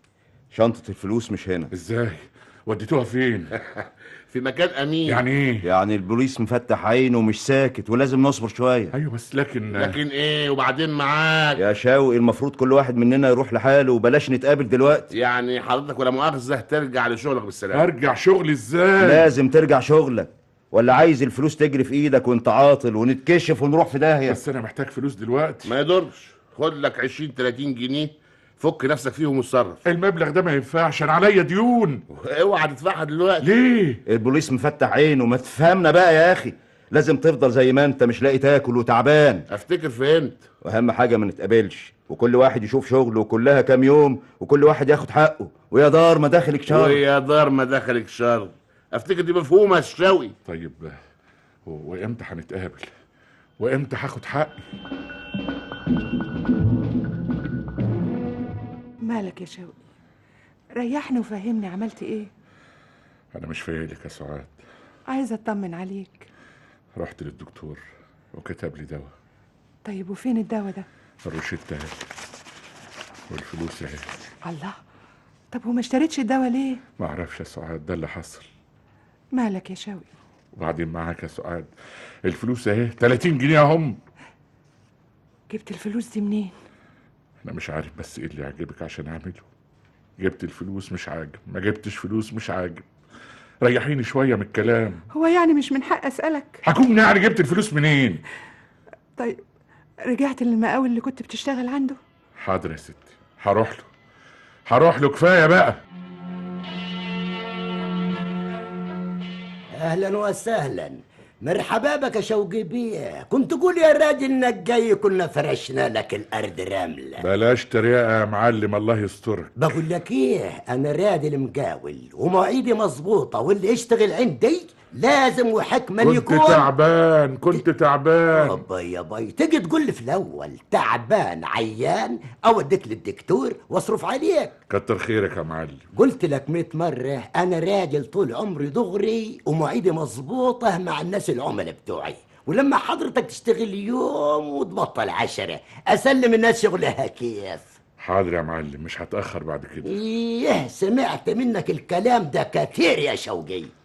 شنطه الفلوس مش هنا ازاي وديتوها فين في مكان امين يعني ايه يعني البوليس مفتح عينه ومش ساكت ولازم نصبر شويه ايوه بس لكن إيه؟ لكن ايه وبعدين معاك يا شوقي المفروض كل واحد مننا يروح لحاله وبلاش نتقابل دلوقتي يعني حضرتك ولا مؤاخذه ترجع لشغلك بالسلامه ارجع شغلي ازاي لازم ترجع شغلك ولا عايز الفلوس تجري في ايدك وانت عاطل ونتكشف ونروح في داهيه بس انا محتاج فلوس دلوقتي إيه. ما يضرش خد لك 20 30 جنيه فك نفسك فيهم وتصرف المبلغ ده ما ينفعش انا عليا ديون اوعى تدفعها دلوقتي ليه البوليس مفتح عينه ما تفهمنا بقى يا اخي لازم تفضل زي ما انت مش لاقي تاكل وتعبان افتكر فهمت واهم حاجه ما نتقابلش وكل واحد يشوف شغله وكلها كام يوم وكل واحد ياخد حقه ويا دار ما داخلك شر ويا دار ما دخلك شر افتكر دي مفهومه يا الشاوي طيب و- وامتى هنتقابل وامتى هاخد حقي مالك يا شوقي ريحني وفهمني عملت ايه انا مش فايقلك يا سعاد عايزه اطمن عليك رحت للدكتور وكتب لي دواء طيب وفين الدواء ده الروشته اهي والفلوس اهي الله طب وما اشتريتش الدواء ليه ما اعرفش يا سعاد ده اللي حصل مالك يا شوقي وبعدين معاك يا سعاد الفلوس اهي 30 جنيه اهم جبت الفلوس دي منين انا مش عارف بس ايه اللي يعجبك عشان اعمله جبت الفلوس مش عاجب ما جبتش فلوس مش عاجب ريحيني شويه من الكلام هو يعني مش من حق اسالك هكون يعني جبت الفلوس منين طيب رجعت للمقاول اللي كنت بتشتغل عنده حاضر يا ستي هروح له هروح له كفايه بقى اهلا وسهلا مرحبا بك يا شوقي بيه كنت تقول يا راجل انك جاي كنا فرشنا لك الارض رمله بلاش تريقه يا معلم الله يسترك بقول لك ايه انا رادل مقاول ومواعيدي مظبوطه واللي يشتغل عندي لازم وحكما كنت يكون تعبان كنت تعبان يابا يا باي تيجي تقول لي في الاول تعبان عيان اوديك للدكتور واصرف عليك كتر خيرك يا معلم قلت لك 100 مرة أنا راجل طول عمري دغري ومواعيدي مظبوطة مع الناس العملاء بتوعي ولما حضرتك تشتغل يوم وتبطل عشرة أسلم الناس شغلها كيف حاضر يا معلم مش هتاخر بعد كده إيه سمعت منك الكلام ده كتير يا شوقي